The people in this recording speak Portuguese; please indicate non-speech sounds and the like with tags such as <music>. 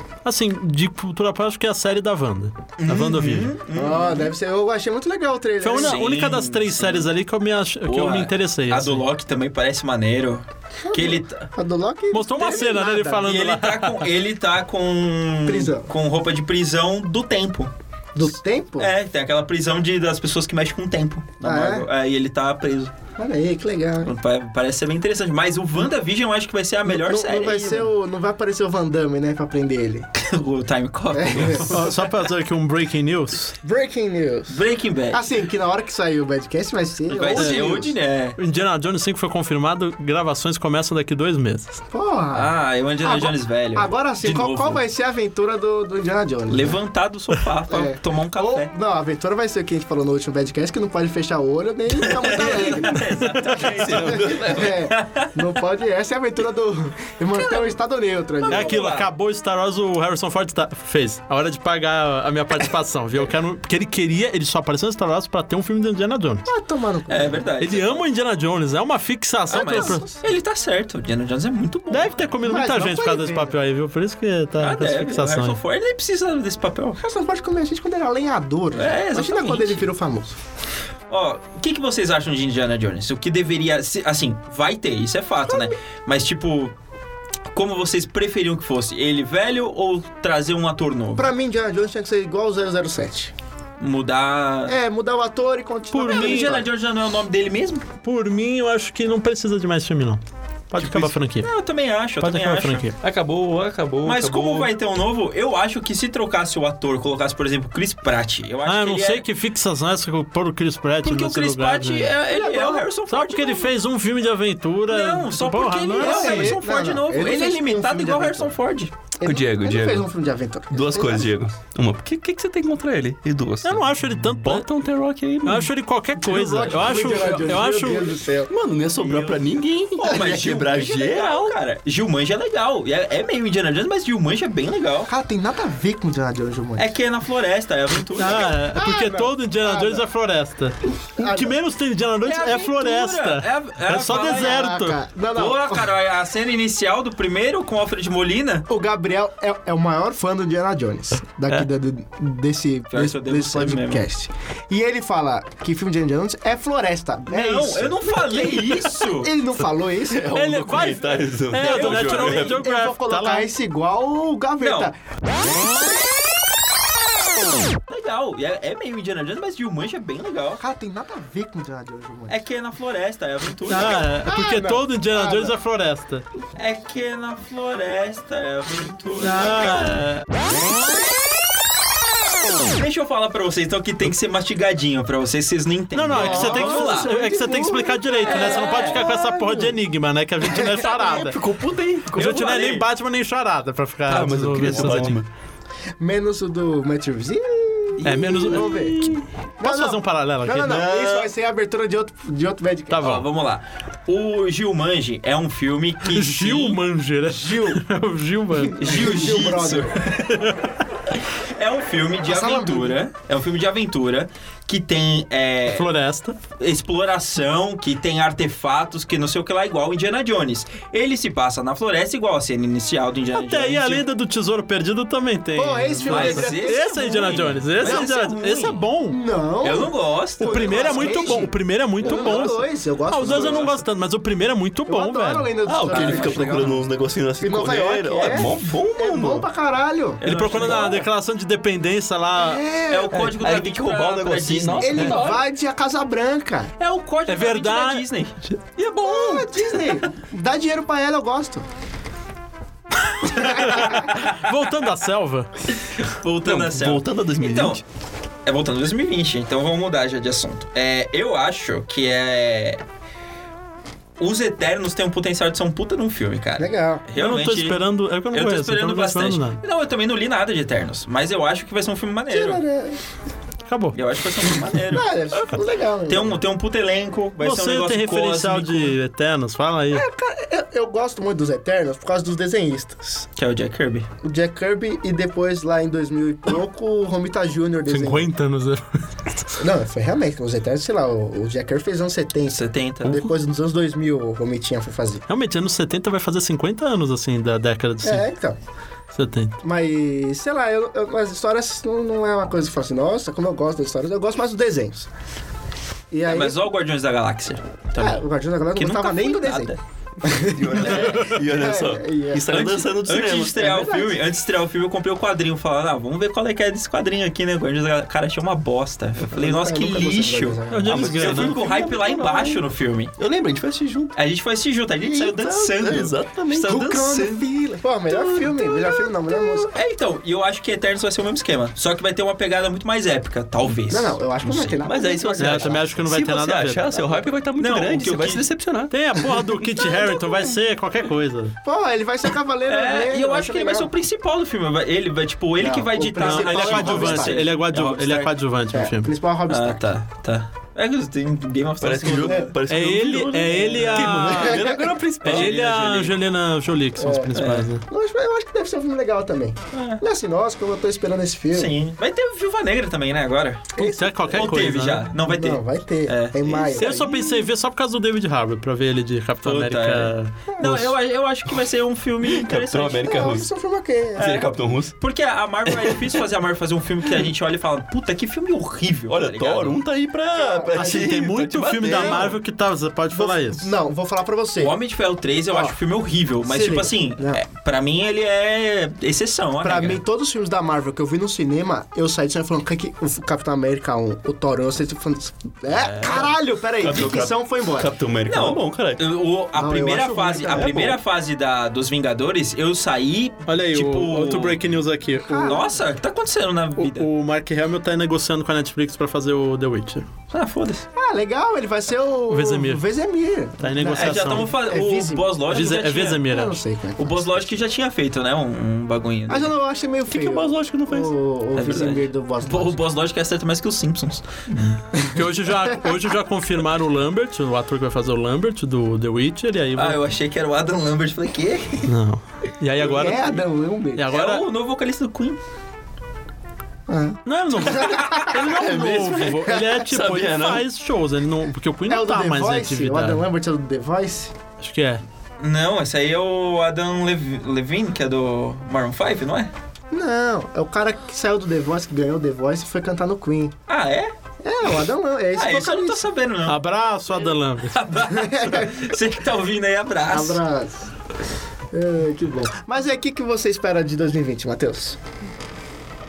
Assim, de cultura pop, acho que é a série da Wanda. A Uhum. WandaVision. Hum. ó, deve ser. Eu achei muito legal o trailer. Foi a una- Sim, única das três sim. séries ali que eu me, ach... que eu Porra, me interessei. A assim. do Loki também parece maneiro. Que ele tá... A do Loki. Mostrou uma cena, né? Ele Terminada. falando E ele lá. tá com... Ele tá com... Prisão. Com roupa de prisão do tempo. Do tempo? É, tem aquela prisão de, das pessoas que mexem com o tempo. da Ah, Marvel. É, e ele tá preso. Olha aí, que legal. hein? Pa- Parece ser bem interessante. Mas o WandaVision eu acho que vai ser a melhor não, série. Não vai, aí, ser o, não vai aparecer o Van Damme, né? Pra prender ele. né? <laughs> o Time É. Cop. né? Ó, Só pra fazer aqui um breaking news. Breaking news. Breaking Bad. Assim, que na hora que sair o podcast vai ser. vai old ser news. hoje, né? Indiana Jones 5 foi confirmado, gravações começam daqui dois meses. Porra. Ah, é o Indiana Agora- Jones velho. Agora sim, De qual, novo. né? qual vai ser a aventura do, do Indiana Jones? Levantar do sofá pra É. tomar um <laughs> Ou- café. não, a aventura vai ser o que a gente falou no último podcast, que não pode fechar o olho nem ficar muito <laughs> alegre. né? <laughs> É, não pode. Essa é a aventura do. e manter o estado neutro ali. É aquilo, acabou Star Wars, o Harrison Ford tá- fez. A hora de pagar a minha participação, viu? Eu quero, porque ele queria, ele só apareceu no Star Wars pra ter um filme do Indiana Jones. Ah, tomar no cu. É verdade. Ele ama o Indiana Jones, é uma fixação. Ah, pelo mas ele tá certo. O Indiana Jones é muito bom. Deve ter comido Mas muita não gente por foi causa desse bem, né? papel aí, viu? Por isso que tá Ah, com essa deve. O fixação. Harrison aí. Ford nem precisa desse papel. Harrison Ford comia a gente quando era lenhador. É, né? Imagina exatamente. quando ele virou famoso. Ó, o que, que vocês acham de Indiana Jones? O que deveria. se- Assim, vai ter, isso é fato, né? Mas, tipo, como vocês preferiam que fosse? Ele velho ou trazer um ator novo? Pra mim, Indiana Jones tinha que ser igual ao 007. Mudar. É, mudar o ator e continuar. Por Ah, É, mas mim, Indiana Jones já não é o nome dele mesmo? Por mim, eu acho que não precisa de mais filme, não. Pode acabar a franquia. Ah, eu também acho, eu Pode também acabar a acho. franquia. Acabou, acabou. Mas acabou. como vai ter um novo, eu acho que se trocasse o ator, colocasse, por exemplo, Chris Pratt, eu acho Ah, eu que não ele sei é... que fixação é essa que eu pôr o Chris Pratt Porque o nesse Chris lugar, Pratt né? é, ele é o Harrison Só Ford. porque ele novo. fez um filme de aventura. Não, só Porra, porque ele não é o assim. ele- Harrison Ford não, não, novo. ele não Ele, é fez um limitado filme de igual o Harrison Ford. Ele- Diego, ele Diego. fez um filme de aventura. Duas Ele- coisas, Diego. Uma, por que, que, que você tem contra ele? E duas. Eu não acho ele tanto. Bota um The Rock aí, Eu mano. acho ele qualquer coisa. Eu acho. Eu acho. Meu Deus do céu. Mano, não ia sobrar pra ninguém. Pô, mas ia quebrar Gilmanji é geral. legal, cara. Gilmanji é legal. E É, é meio Indiana Jones, mas Gilmanji é bem legal. Cara, tem nada a ver com o Indiana Jones, Gilmão. É que é na floresta, é aventura. Ah, é porque Ah, não. todo Indiana Ah, Jones não. é floresta. O Ah, que não. menos tem Indiana Jones é, aventura, floresta. É, É só vai- deserto. Caraca. Não, não. Boa, cara, a cena inicial do primeiro com Alfred Molina. O Gabriel é, é o maior fã do Indiana Jones, daqui da- do- desse, que desse, eu devo desse ser mesmo. podcast. E ele fala que filme de Indiana Jones é floresta. É não, isso. eu não falei isso. <laughs> Ele não falou isso? um Ele é quase- documentário do- É, o do do Natural Geographic. Geographic. Eu vou tá lá. colocar isso igual o Gaveta. Legal, e é, é meio Indiana Jones, mas Gilmanji é bem legal. Cara, tem nada a ver com o Indiana Jones, mano. É que é na floresta, é aventura. Ah, é porque Ah, não. todo Ah, Indiana não. Jones é floresta. É que é na floresta, é aventura. Ah, Deixa eu falar pra vocês, então, que tem que ser mastigadinho pra vocês, vocês não entendem. não, não, é que você tem que, Vamos lá. é que, você tem que explicar direito, né? Você não pode ficar com essa porra de enigma, né? Que a gente não é charada. Ficou puto aí. A Ficou gente não é falei. nem Batman nem charada pra ficar. Ah, mas eu queria resolvendo essas Batman. Menos o do Matt Reeves. Ih, É, menos. Vamos ver. Posso não. fazer um paralelo Não, aqui? não, não. Isso vai ser a abertura de outro, de outro podcast. Tá Ó, bom. vamos lá. O Gilmanji é um filme <laughs> que... Gil Manger. é Gil. É <laughs> o Gil Manger. Gil Jiu-Jitsu. Brother. <laughs> é um filme de Passava aventura. É um filme de aventura que tem é, Floresta. exploração, que tem artefatos, que não sei o que lá, igual o Indiana Jones. Ele se passa na floresta, igual a cena inicial do Indiana Até Jones. aí a lenda do tesouro perdido também tem. Pô, esse filme Mas é- esse, Esse é ruim. Indiana Jones. Mas Esse é Indiana Jones. ruim. Esse é bom. Não. Eu não gosto. O primeiro é muito bom. O primeiro é muito eu bom. gosto dois, eu gosto Ah, os dos dois eu dois. não gosto tanto, mas o primeiro é muito Eu bom, adoro a velho. Lenda dos Ah, o que ele Tesourões. fica procurando uns negocinhos assim tá Em Nova York, Ó, é. É mó bom, É mano. bom pra caralho. Ele não procura acho na legal. declaração de dependência lá. É o código Aí da tem Vinci que roubar pra- um pra Disney. negocinho. Nossa, Ele é. invade a Casa Branca. É o código É da Vinci da verdade. Disney. E é bom. Ah, Disney, dá dinheiro pra ela, eu gosto. Voltando à selva. Voltando a sério. Voltando a 2020. Então, é voltando a 2020, então vamos mudar já de assunto. É, eu acho que é. Os Eternos têm um potencial de ser um puta num filme, cara. Legal. Eu não Realmente, tô esperando. É que eu não Eu tô conheço. então esperando eu não tô bastante. esperando nada. não, eu também não li nada de Eternos, mas eu acho que vai ser um filme maneiro. Acabou. Eu acho que vai ser um filme <laughs> maneiro. Ah, deve ser legal. né? Tem um, tem um puto elenco, vai ser um Você negócio tem referencial cósmico, de Eternos? Fala É, aí. É, Eu, eu gosto muito dos Eternos por causa dos desenhistas. Que é o Jack Kirby. O Jack Kirby e depois, lá em 2000 e pouco, o Romita Jr. desenhou. 50 anos. é. Não, foi realmente. Os Eternos, sei lá, o, o Jack Kirby fez anos 70. 70. Depois, nos anos 2000, o Romitinha foi fazer. Realmente, anos 70 vai fazer 50 anos, assim, da década de É, então. 70. Mas, sei lá, eu, eu- as histórias não, não é uma coisa que eu falo assim, nossa, como eu gosto das histórias. Eu gosto mais dos desenhos. E aí... É, Mas olha o Guardiões da Galáxia. Também. é, o Guardião da Galáxia que não nunca gostava nem do foi desenho. nada. E olha, e olha É, só. é, é. E saiu dançando do antes de estrear cinema. É o filme, antes de estrear o filme, eu comprei o quadrinho, falando, ah, vamos ver qual é que é desse quadrinho aqui, né? Guardiões da Galáxia. Cara, achei uma bosta. Eu falei, nossa, Eu que nunca gostei Ah, lixo. do Guardiões da É o Galáxia. James Gunn, Eu fui né? com o hype lá embaixo no filme. Eu lembro, a gente foi assistir junto. A gente foi assistir junto, a gente saiu Então, dançando. Exatamente. Saiu dançando. Pô, melhor filme. Melhor filme não, melhor música. É, então, e eu acho que Eternos vai ser o mesmo esquema. Só que vai ter uma pegada muito mais épica, talvez. Não, não, eu acho que não vai sei. ter nada. Mas aí se você É, eu acha- também acho que não vai se ter você nada a ver. achar, seu hype vai estar muito Não, o grande, que eu você vai quis- se decepcionar. Tem a porra do <laughs> Kit então Harington, vai ser qualquer coisa. Pô, ele vai ser Cavaleiro É, Negro, e eu vai acho que ele vai legal. ser o principal do filme. vai- Ele vai, tipo, ele Não, que vai o ditar. principal Ele é Fala de coadjuvante, Rockstar. ele é, coadju- É ele é Rockstar. coadjuvante no É, filme. principal Robstar. Ah, tá, tá. É que tem Game of Thrones. Parece que jogo. Parece É que jogo ele- virou, é né? ele a- <laughs> Que Tipo, momento, Agora é o principal. É ele e a Angelina Angelina Jolie, que são É, os principais, né? Eu acho, eu acho que deve ser um filme legal também. Não é assim, nossa, como eu tô esperando esse filme. Sim. Vai ter Viúva Negra também, né, agora? Putz, é qualquer Ou coisa. teve né? já? Não, vai ter. Não, vai ter. É. É em maio. Eu só pensei em ver só por causa do David Harbour, pra ver ele de Capitão Puta, é. América. Não, eu, eu acho que vai ser um filme é Capitão interessante. América Não, Russo. esse é um filme ok. É. Seria Capitão Russo? Porque a Marvel é difícil fazer a Marvel fazer um filme que a gente olha e fala, puta, que filme horrível. tá Olha, ligado? Thor, um tá aí pra. pra Assim, te- tem pra muito te filme da bater. Marvel que tá. Você pode falar isso. Não, vou falar pra você. O Homem de Ferro 3 eu Ó, acho o filme horrível, mas se tipo liga. assim, Não. é, pra mim ele é exceção. a Pra regra. mim, todos os filmes da Marvel que eu vi no cinema, eu saí do cinema falando que, que o Capitão América 1, o Thor, eu saí falando... É, caralho, peraí, Capitão- ficção foi embora. Capitão América Não. Tá é bom, caralho. O- o- a Não, eu primeira acho fase, ruim, a cara. É primeira fase da, dos Vingadores, eu saí. Olha aí, tipo, o, outro break news aqui. O- Ah. Nossa, o que tá acontecendo na vida? O, o Mark Hamill tá negociando com a Netflix pra fazer o The Witcher. Ah, foda-se. Ah, legal, ele vai ser o. O Vezemir. O Vezemir. Tá em É, negociação. já estamos É fazendo. o Vizimir. Boss Logic. já É tinha- Vezemir. Eu não sei como é que O faz. Boss Logic já tinha feito, né? Um, um bagulho. Mas eu não acho meio feio. que o Boss Lógico não fez? O, o É verdade. Vezemir do Boss O Logic. Boss Logic acerta mais que os Simpsons. Porque hoje já, hoje já confirmaram o Lambert, o ator que vai fazer o Lambert do The Witcher, e aí... vão- Ah, eu achei que era o Adam Lambert. Falei, quê? Não. E aí agora... tá É Adam Lambert. E agora... É o novo vocalista do Queen. É. Não, ele não. Ele não é novo. Ele é tipo, Sabia, ele não? faz shows, ele não. Porque o Queen É não o do tá The mais em Voice? O atividade. Adam Lambert é o do The Voice? Acho que é. Não, esse aí é o Adam Lev- Levine, que é do Maroon 5, não é? Não, é o cara que saiu do The Voice, que ganhou o The Voice e foi cantar no Queen. Ah, é? É, o Adam <laughs> Lambert. É esse ah, isso eu não tô vocalista. sabendo, não. Abraço, Adam Lambert. Você que tá ouvindo aí, abraço. Abraço. É, que bom. Mas é o que, que você espera de 2020, Matheus?